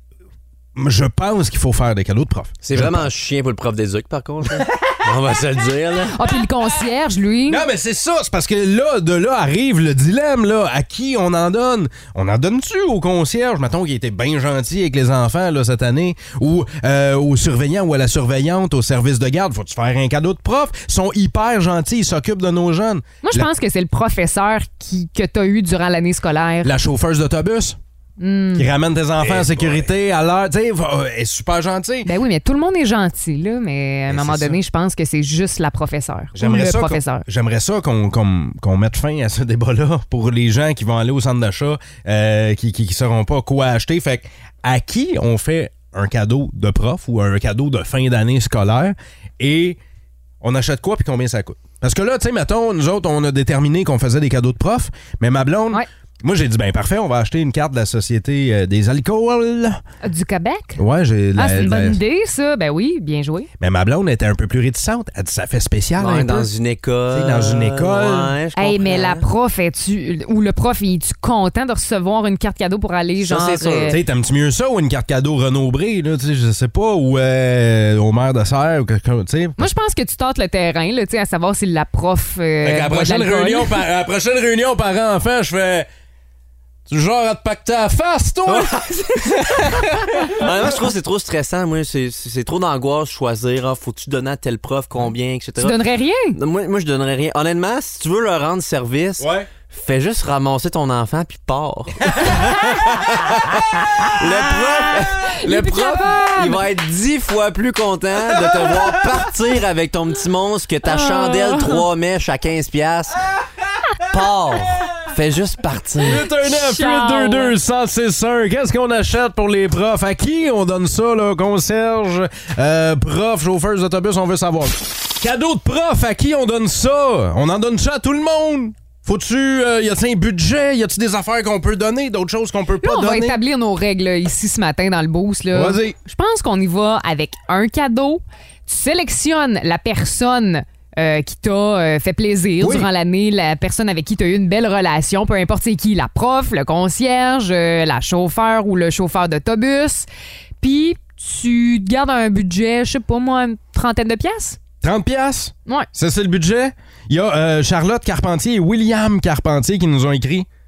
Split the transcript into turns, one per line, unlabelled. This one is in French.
je pense qu'il faut faire des cadeaux de prof.
C'est
Je
vraiment chien pour le prof d'éduc, par contre. On va se le dire, là.
Ah, puis le concierge, lui.
Non, mais c'est ça, c'est parce que là, de là arrive le dilemme, là. À qui on en donne? On en donne-tu au concierge, mettons, qui était bien gentil avec les enfants, là, cette année? Ou euh, au surveillant ou à la surveillante, au service de garde? Faut-tu faire un cadeau de prof? Ils sont hyper gentils, ils s'occupent de nos jeunes.
Moi, je
La-
pense que c'est le professeur qui, que tu as eu durant l'année scolaire.
La chauffeuse d'autobus?
Hmm.
Qui ramène tes enfants en sécurité à l'heure, tu sais, va- elle est super gentille.
Ben oui, mais tout le monde est gentil, là, mais à un moment
Ben, c'est
donné, je pense que c'est juste la professeure. ou
J'aimerais
le
ça, qu'on-
professeur.
j'aimerais ça qu'on qu'on- qu'on mette fin à ce débat-là pour les gens qui vont aller au centre d'achat, euh, qui ne sauront pas quoi acheter. Fait que, à qui on fait un cadeau de prof ou un cadeau de fin d'année scolaire et on achète quoi puis combien ça coûte? Parce que là, tu sais, mettons, nous autres, on a déterminé qu'on faisait des cadeaux de prof, mais ma blonde, moi, j'ai dit, ben parfait, on va acheter une carte de la Société euh, des alcools.
Du Québec?
Ouais, j'ai la-
Ah, c'est une
la-
bonne idée, ça. Ben oui, bien joué.
Mais ma blonde était un peu plus réticente. Elle dit, ça fait spécial.
Ouais,
Ah, un
dans
peu.
une école.
Tu sais, dans une école.
Ouais, je
Hey, mais
comprends.
la prof, est-tu. Ou le prof, est-tu content de recevoir une carte cadeau pour aller, genre. euh,
Tu sais, t'aimes-tu mieux ça ou une carte cadeau Renaud Bré, là, tu sais, je sais pas, ou euh, au maire de serre ou quelque chose, tu sais.
Moi, je pense que tu tentes le terrain, là, tu sais, à savoir si la prof. euh,
Fait qu'à la
boit de
prochaine
l'alcool.
réunion par- à la prochaine réunion parents-enfants, je fais. Tu genre à te pacter à face, toi!
Ah,
Honnêtement, je trouve que c'est trop stressant. Moi, c'est- c'est c'est trop d'angoisse choisir. Ah, Faut-tu donner à tel prof combien, etc.
Tu donnerais rien?
Moi, moi, je donnerais rien. Honnêtement, si tu veux leur rendre service, fais juste ramasser ton enfant puis pars. le prof, le prof, il va être dix fois plus content de te voir partir avec ton petit monstre que ta
Ah.
chandelle trois mèches à 15 piastres. Pars. Fais juste partir.
819-822-1061. Qu'est-ce qu'on achète pour les profs? À qui on donne ça, là? Concierge, euh, prof, chauffeur d'autobus, on veut savoir. Cadeau de prof, à qui on donne ça? On en donne ça à tout le monde? Faut-tu. euh, y a-t-il un budget? Y a-t-il des affaires qu'on peut donner? D'autres choses qu'on peut
Là,
pas
on va
donner?
établir nos règles là, ici ce matin dans le boost. Là.
Vas-y.
Je pense qu'on y va avec un cadeau. Tu sélectionnes la personne euh, qui t'a euh, fait plaisir durant l'année, la personne avec qui tu as eu une belle relation, peu importe c'est qui, la prof, le concierge, euh, la chauffeur ou le chauffeur d'autobus. Puis tu te gardes un budget, je sais pas moi, une trentaine de pièces.
30 piastres?
Ouais.
Ça, c'est le budget. Il y a euh, Charlotte Carpentier et William Carpentier qui nous ont écrit.